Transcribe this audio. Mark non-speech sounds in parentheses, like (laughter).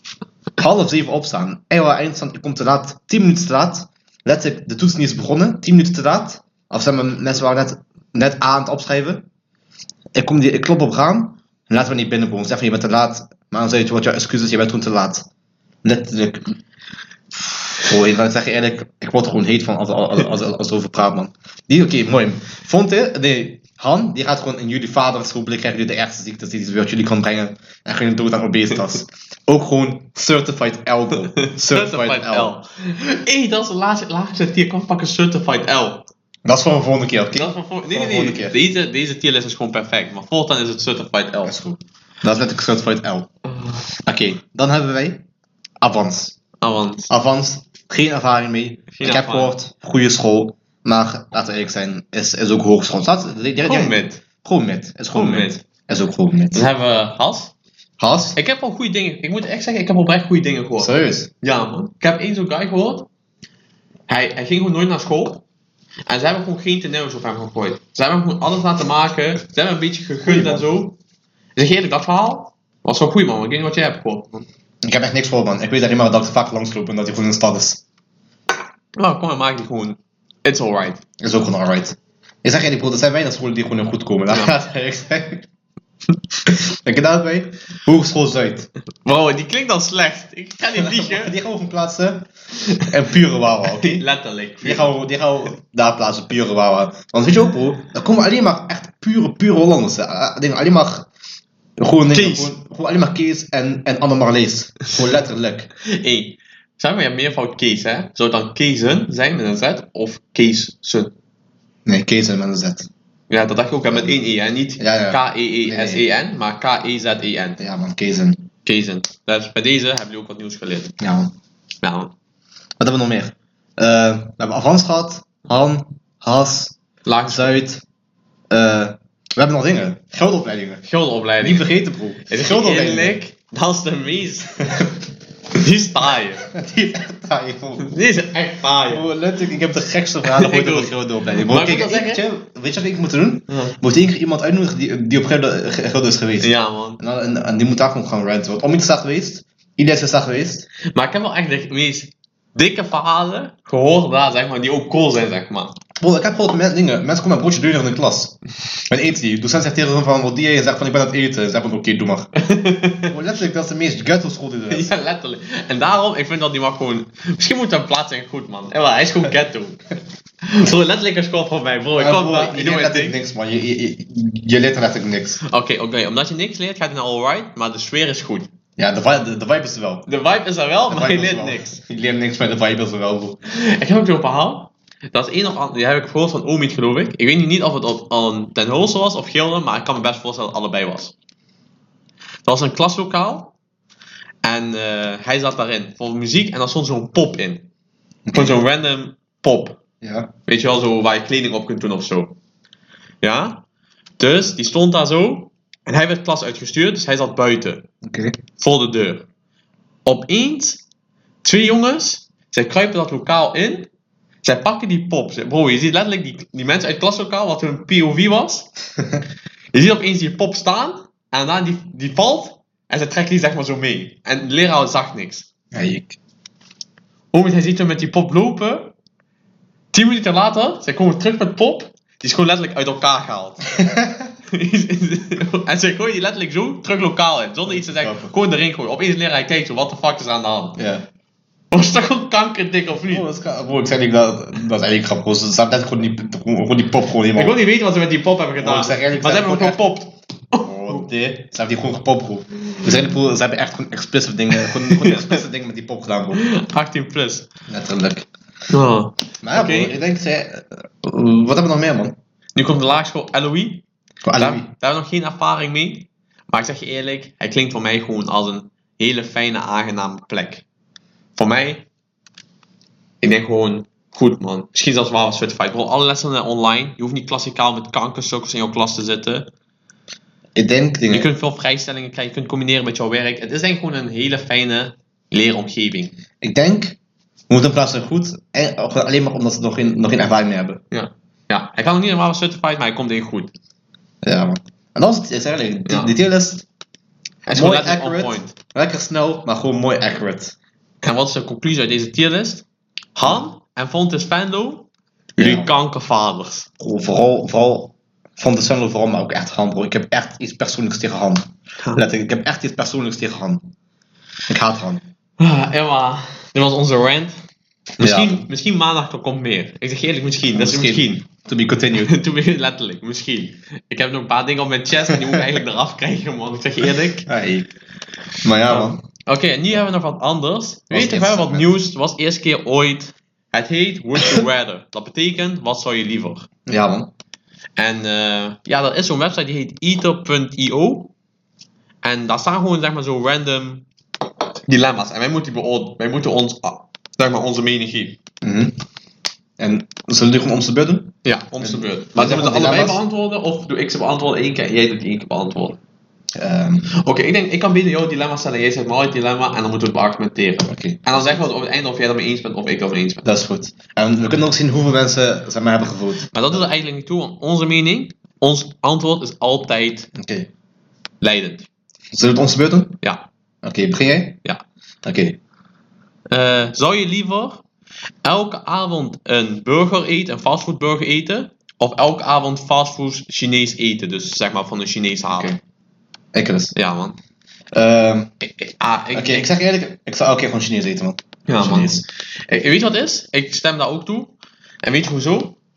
Half 7 opstaan. Ewa, eindstand, ik kom te laat. 10 minuten te laat. Letterlijk, de toets niet is begonnen. 10 minuten te laat. Of zeg maar, mensen waren net, net aan het opschrijven. Ik, kom die, ik klop op raam. Laten we niet binnenkomen. Zeg van, je bent te laat. Maar dan zei je, wat jouw excuses, je bent toen te laat. Letterlijk. Oh, ik zeg je eerlijk, ik word er gewoon heet van als, als, als, als, als over praat, man. Die, oké, mooi. Vond je? Nee, Han, die gaat gewoon in jullie vadersroepelijk krijgen jullie de ergste ziektes die hij jullie kan brengen. En gaan jullie dood aan obesitas. Ook gewoon certified L, (laughs) bro. Certified L. (laughs) Hé, dat is de laatste, laatste tier. Kan pakken Certified L. Dat is voor een volgende keer, oké? Dat is van voor... Voor Nee, de nee, nee. volgende keer. Deze, deze tierlist is gewoon perfect. Maar voortaan is het Certified L. Dat is goed. Dat is letterlijk certified L. Oké, dan hebben wij Avans. Ah, want... Avans, geen ervaring mee. ik heb ervaring. gehoord, goede school. Maar laten we eerlijk zijn, is, is ook hogeschool. Staat, Gewoon met. Gewoon met. Is gewoon Gewoon met. met. Is ook gewoon Dan met. hebben we Has. Has? Ik heb al goede dingen. Ik moet echt zeggen, ik heb oprecht goede dingen gehoord. Serieus? Ja, man. Ik heb één zo'n guy gehoord. Hij, hij ging gewoon nooit naar school. En ze hebben gewoon geen teneurs op hem gegooid. Ze hebben hem gewoon alles laten maken. Ze hebben hem een beetje gegund Goeie en man. zo. Zeg je eerlijk, dat verhaal was wel goed, man. Ik weet niet wat jij hebt gehoord. man. Ik heb echt niks voor, man. Ik weet alleen maar dat ik vaak langsloopt en dat hij gewoon in de stad is. Nou, kom en maak die gewoon. It's alright. Is ook gewoon alright. Ik zeg eerlijk, bro, er zijn weinig scholen die gewoon heel goed komen. Laat Ja. laat ik eerlijk zijn. (laughs) Ik daarbij, Hogeschool Zuid. Wow, die klinkt al slecht. Ik ga niet liegen. Die gaan we gewoon plaatsen. En pure wawa, (laughs) oké? Letterlijk. (laughs) Die gaan, we, die gaan we daar plaatsen, pure wawa. Want weet je ook, bro, dan komen alleen maar echt pure, pure Hollanders. Eh, Dingen, alleen maar. Gewoon, dingen, Kees. gewoon, gewoon alleen maar Kees en, en Anne Marlees. Gewoon letterlijk. Hé, zeg maar, je hebt meervoud Kees, hè? Zou het dan Kezen zijn met een Z of Keesen? Nee, Kees en een Z. Ja, dat dacht ik ook hè, met één E, hè? Niet Ja, ja. K-E-E-S-E-N, maar E K-E-Z-E-N. Ja, man, Kees en. Kezen. Dus bij deze hebben jullie ook wat nieuws geleerd. Ja, man. Nou, Wat hebben we nog meer? Eh, we hebben Avans gehad, Han, Has, laag Zuid. Eh, we hebben nog dingen. Geldopleidingen. Niet guldopleiding. vergeten, bro. Het is Geldopleidingen. eerlijk, dat is de meest. Die is taaien. (laughs) Die (laughs) is echt taai, bro. Die is echt taaien. Oh, letterlijk, ik heb de gekste (laughs) verhalen Ik ooit ook. over geldopleiding. Maar Maar ik kijk, moet wel eentje, weet je wat ik moet doen? Moet één keer iemand uitnodigen die, die op Gildo Gildo is geweest. Ja, man. En, dan- en, en die moet daar gewoon gaan ranten. Want om iets is daar geweest, iedereen is daar geweest. Maar ik heb wel echt de meest dikke verhalen gehoord daar, zeg maar, die ook cool zijn, zeg maar. (laughs) Bro, ik heb gehoord met dingen. Mensen komen een broodje deur in de klas. En eten die. Docent zegt tegen hen van, wat die en zegt van, ik ben aan het eten. Zeg van, oké, doe (laughs) maar. Bro, letterlijk, dat is de meest ghetto school die er is. Ja, letterlijk. En daarom, ik vind dat die mag gewoon. Misschien moet hem plaatsen goed, man. Ja, maar hij is gewoon ghetto. (laughs) bro, letterlijk een school voor mij, bro. Ik Ja, kom bro, maar, je ik doe leert mijn letterlijk ding. niks, man. Je, je, je, je leert er letterlijk niks. Oké, oké. Omdat je niks leert, gaat hij naar alright, maar de sfeer is goed. Ja, de vibe, de, de vibe is er wel. De vibe is er wel, De maar (laughs) je vibe is er leert wel. niks. Ik leer niks, maar de vibe is er wel, bro. Ik (laughs) heb ook zo'n verhaal. Dat is één of ander, die heb ik gehoord van Omid, geloof ik. Ik weet niet of het op, aan Den Hulse was of Gilde, maar ik kan me best voorstellen dat het allebei was. Dat was een klaslokaal. En eh, hij zat daarin voor muziek en daar stond zo'n pop in. Gewoon zo'n random pop. Ja. Weet je wel, zo waar je kleding op kunt doen of zo. Ja? Dus die stond daar zo. En hij werd klas uitgestuurd, dus hij zat buiten. Oké. Voor de deur. Opeens, twee jongens, zij kruipen dat lokaal in. Zij pakken die pop. Zij- Bro, je ziet letterlijk die, die mensen uit het klaslokaal, wat hun POV was. Je ziet opeens die pop staan. En daarna die, die valt. En ze trekken die zeg maar zo mee. En de leraar zag niks. ja, ik. Homie, hij ziet hem met die pop lopen. Tien minuten later, zij komen terug met pop. Die is gewoon letterlijk uit elkaar gehaald. (laughs) en ze gooien die letterlijk zo terug lokaal in. Zonder iets te zeggen. Grappig. Gewoon erin gooien. Opeens leren hij kijkt zo, what the fuck is er aan de hand? Ja. Was dat gewoon kankerdik of niet? Oh, dat is gra- bro, ik zei niet dat, dat is eigenlijk grappig. bro. Ze staat net gewoon die, gewoon die pop gewoon Ik wil helemaal. niet weten wat ze met die pop hebben gedaan. Oh, ik zeg eerlijk, maar ze ik hebben hem zeg gepopt. Oh, dit. Ze hebben die gewoon gepopt, bro. Dus eigenlijk, bro, ze hebben echt gewoon expliciet dingen, gewoon, gewoon expliciet dingen met die pop gedaan, bro. 18 plus. Letterlijk. Oh. Maar ja, Oké. bro, ik denk, ze, eh, wat hebben we nog meer, man? Nu komt de laagschool LOE. Gewoon Daar, Alawi. daar hebben we nog geen ervaring mee. Maar ik zeg je eerlijk, hij klinkt voor mij gewoon als een hele fijne, aangename plek. Voor mij, ik denk gewoon goed man. Misschien zelfs wel wat certified. Gewoon alle lessen zijn online. Je hoeft niet klassikaal met kankersukkels in jouw klas te zitten. Ik denk Je dingen. kunt veel vrijstellingen krijgen, je kunt combineren met jouw werk. Het is denk ik gewoon een hele fijne leeromgeving. Ik denk, we moeten in plaats van goed, en, ook alleen maar omdat ze nog geen, nog geen ervaring meer hebben. Ja. ja. Hij kan nog niet helemaal certified, maar hij komt heel goed. Ja, man. En dat is het is eigenlijk. Ja. De detailist, Hij is gewoon mooi letterlijk on accurate. point. Lekker snel, maar gewoon mooi accurate. En wat is de conclusie uit deze tierlist? Han en Fontes Fendo, jullie Ja. kankervaders. Gewoon Vooral, vooral van de Sunderland vooral, maar ook echt Han, bro. Ik heb echt iets persoonlijks tegen Han. Letterlijk, ik heb echt iets persoonlijks tegen Han. Ik haat Han. Ah, Emma, dit was onze rant. Misschien, Ja. misschien maandag er komt meer. Ik zeg eerlijk, misschien. Dat is Misschien. misschien. (laughs) To be (laughs) continued. Toen ben je letterlijk, misschien. Ik heb nog een paar dingen op mijn chest en die moet ik eigenlijk eraf krijgen, man. Ik zeg je eerlijk. Hey. Maar ja, Ja. man. Oké, nu hebben we nog wat anders. Weet je, dit we hebben wat segment? nieuws. Het was de eerste keer ooit. Het heet Would You Rather. Dat betekent, wat zou je liever? Ja, man. En eh, ja, er is zo'n website die heet eater.io. En daar staan gewoon, zeg maar, zo random dilemma's. En wij moeten, die beoord- wij moeten ons, ah, zeg maar, onze mening geven. Mhm. En zullen we gewoon om zijn bedden? Ja, om zijn beurt. Maar Maar zijn zullen we het ze allebei dilemma's? beantwoorden? Of doe ik ze beantwoorden één keer en jij doet één keer beantwoorden? Ehm, Oké, ik denk, ik kan beter jouw dilemma stellen. Jij zegt mijn dilemma en dan moeten we het beargumenteren. Oké, En dan zeggen we op het einde of jij ermee eens bent of ik ermee eens ben. dat is goed. En we kunnen ook zien hoeveel mensen zeg maar, hebben gevoeld. Maar dat doet er eigenlijk niet toe, want onze mening, ons antwoord is altijd Oké. leidend. Zullen we het om zijn beurt doen? Ja. Oké, begin jij? Ja. Oké. Eh, zou je liever elke avond een burger eten, een fastfoodburger eten, of elke avond fastfood Chinees eten? Dus zeg maar van een Chinese avond. Oké. Ik dus. Ja, man. Ehm, Ik- ik- ah, ik, Oké, ik zeg eerlijk, ik zou elke keer gewoon Chinees eten, man. ja, man. Chinees. Ik- weet je wat het is? Ik stem daar ook toe. En weet je hoezo?